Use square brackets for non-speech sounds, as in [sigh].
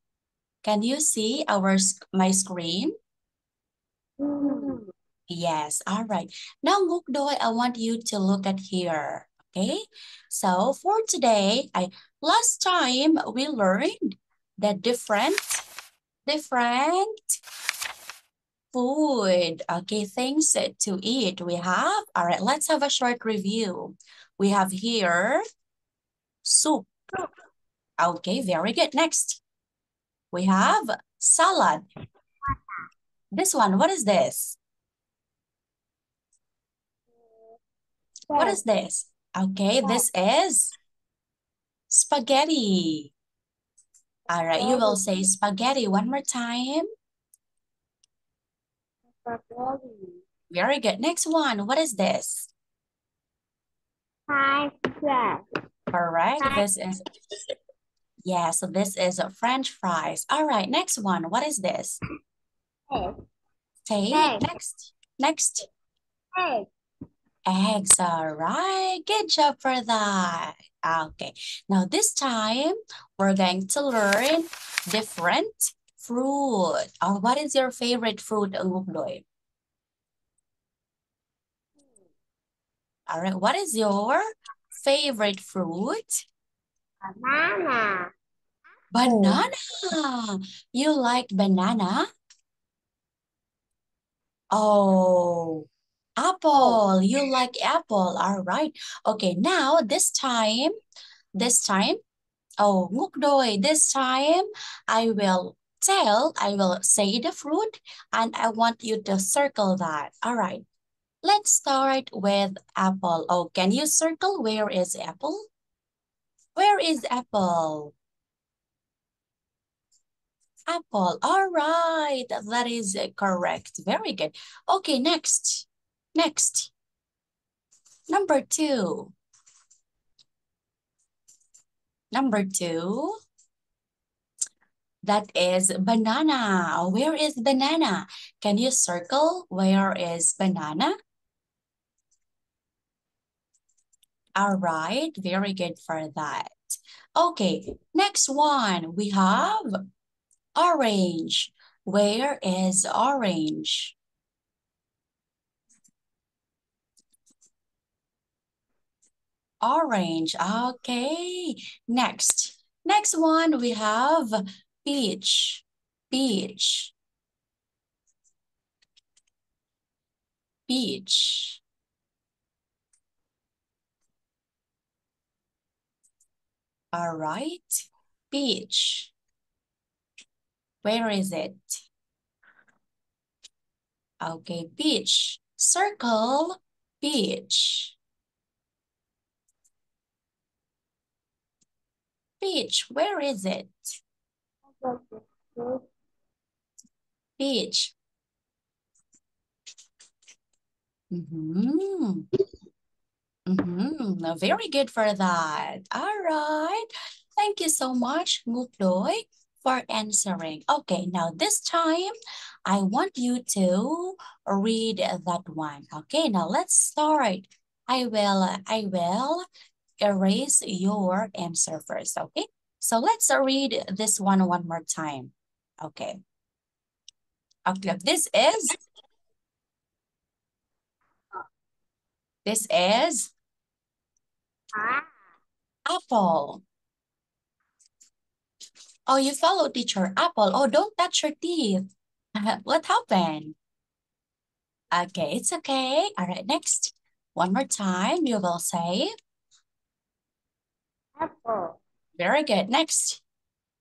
Can you see our my screen? Yes, all right. Now, Ngọc Duy, I want you to look at here. Okay, so for today, I last time we learned the different different food. Okay, things to eat. We have, all right, let's have a short review. We have here soup. Okay, very good. Next, we have salad. This one, what is this? What is this? Okay, this is spaghetti. All right, you will say spaghetti one more time. Spaghetti. Very good. Next one, what is this? Hi, yes. Correct. This is, yeah, so this is a French fries. All right, next one, what is this? Egg. Steak. Egg. Next, next. Egg. Eggs, all right. Good job for that. Okay, now this time we're going to learn different fruit. Or what is your favorite fruit, Ngọc Duy? All right, what is your favorite fruit? Banana. Banana. You like banana? Oh, apple. You like apple. All right. Okay, now this time, this time, oh, Ngọc Duy. This time, I will tell, I will say the fruit, and I want you to circle that. All right. Let's start with apple. Oh, can you circle where is apple? Where is apple? Apple. All right. That is correct. Very good. Okay, next. Next. Number two. Number two. That is banana. Where is banana? Can you circle where is banana? All right, very good for that. Okay, next one, we have orange. Where is orange? Orange, okay. Next, next one, we have peach, peach. Peach. All right, beach. Where is it? Okay, beach. Circle, beach. Beach, where is it? Beach. Mm -hmm. Mm -hmm. Very good for that. All right. Thank you so much, Ngọc Duy, for answering. Okay, now this time, I want you to read that one. Okay, now let's start. I will, I will erase your answer first, okay? So let's read this one one more time. Okay. Okay, this is, this is Ah. Apple. Oh, you follow teacher. Apple. Oh, don't touch your teeth. [laughs] what happened? Okay, it's okay. All right, next. One more time, you will say. Apple. Very good. Next.